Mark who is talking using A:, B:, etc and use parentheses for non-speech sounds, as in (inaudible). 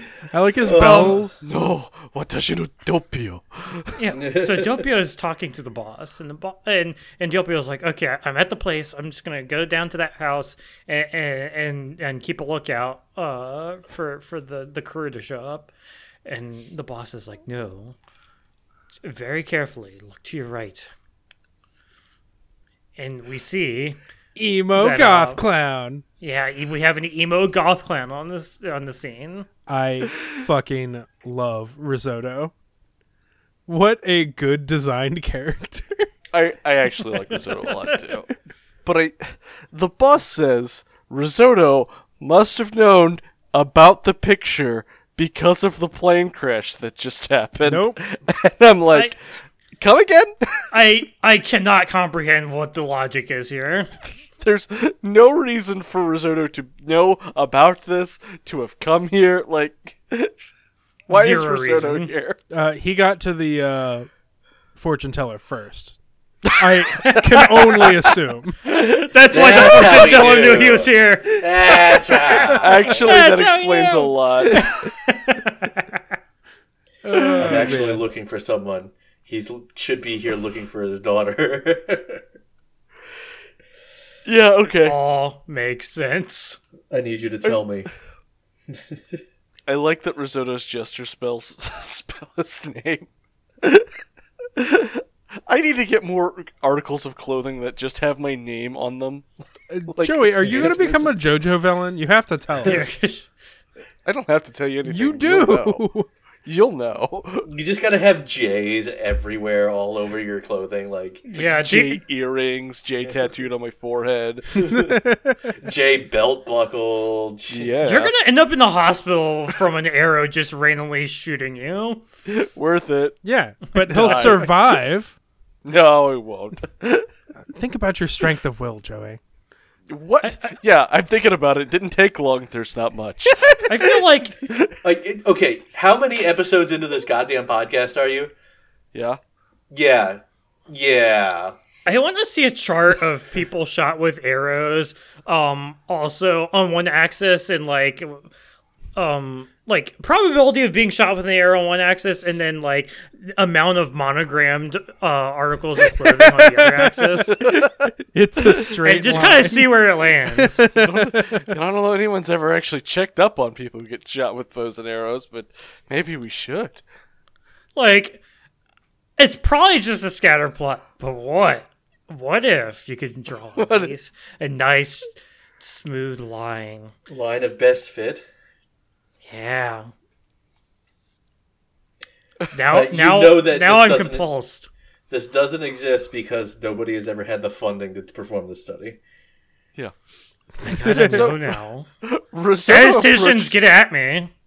A: I like
B: Um,
A: his bells.
C: no, watashi no Dopio.
B: Yeah. So Dopio is talking to the boss, and the bo- and and Dopio's like, "Okay, I'm at the place. I'm just gonna go down to that house and and and keep a lookout uh, for for the the crew to show up." And the boss is like, "No, very carefully. Look to your right." And we see,
A: Emo
B: that
A: goth
B: out.
A: clown.
B: yeah, e, we have an emo goth clown on this on the scene.
A: I fucking love Risotto. What a good designed (laughs) character.
C: I, I actually like risotto a lot too. But I the boss says risotto must have known about the picture because of the plane crash that just happened.
A: Nope.
C: (laughs) And I'm like, come again? (laughs)
B: I I cannot comprehend what the logic is
D: (laughs)
B: here.
C: There's no reason for risotto to know about this, to have come here. Like (laughs) why is
B: Zero
C: risotto
B: reason.
C: here?
A: Uh, he got to the uh, fortune teller first. I (laughs) can only assume.
B: That's why the
D: That's how
B: fortune
D: you
B: teller
D: do
B: knew he was here.
D: That's how-
B: (laughs)
C: Actually that
B: That's how
C: explains a
B: you-
C: lot. (laughs)
A: Oh,
D: I'm actually looking for someone. He should be here looking for his daughter. (laughs)
C: Yeah, okay.
B: all
D: (laughs)
B: makes sense.
D: I need you to tell me.
C: I like that Risotto's gesture spells (laughs) spell his name. I need to get more articles of clothing that just have my name on them. (laughs) Like,
A: Uh, Joey, are you going to
C: excuse
A: become a JoJo villain? You have to tell us.
C: I don't have to tell you anything.
A: (laughs) You
C: You'll
A: do.
C: know. You'll know.
A: (laughs)
D: You just gotta have J's everywhere all over your clothing, like
B: yeah,
C: J
B: G-
C: earrings, J tattooed on my
A: (laughs)
C: forehead.
D: J belt buckle. J-
C: Yeah,
B: you're gonna end up in the hospital from an arrow just randomly shooting you.
C: worth it.
A: Yeah, but he'll survive.
C: No, it
A: (laughs)
C: won't.
A: Think about your strength of will, Joey.
C: What? (laughs) yeah, I'm thinking about it. Didn't take long. There's not
A: (laughs)
C: much.
B: I feel like
D: Like, it- okay, how many episodes into this goddamn podcast are you?
C: Yeah.
D: Yeah, yeah.
B: I want to see a chart of people shot with arrows. Um, also on one axis and like, um, like probability of being shot with an arrow on one axis, and then like amount of monogrammed uh, articles of clothing on the other axis,
A: It's (laughs) a
B: and
A: straight.
B: just kind of see where it lands.
C: And I don't know if anyone's ever actually checked up on people who get shot with bows and arrows, but maybe we should.
B: Like, it's probably just a scatter plot, but what? What if you could draw a nice, a nice, smooth line?
D: Line of best fit.
B: Yeah. Now,
D: you
B: now,
D: know that
B: now
D: this
B: I'm
D: doesn't-
B: compulsed.
D: This doesn't exist because nobody has ever had the funding to perform this study. (laughs)
C: Yeah.
B: I don't know now.
C: Risotto, (laughs)
B: Statisticians,
C: approach-
B: get at me.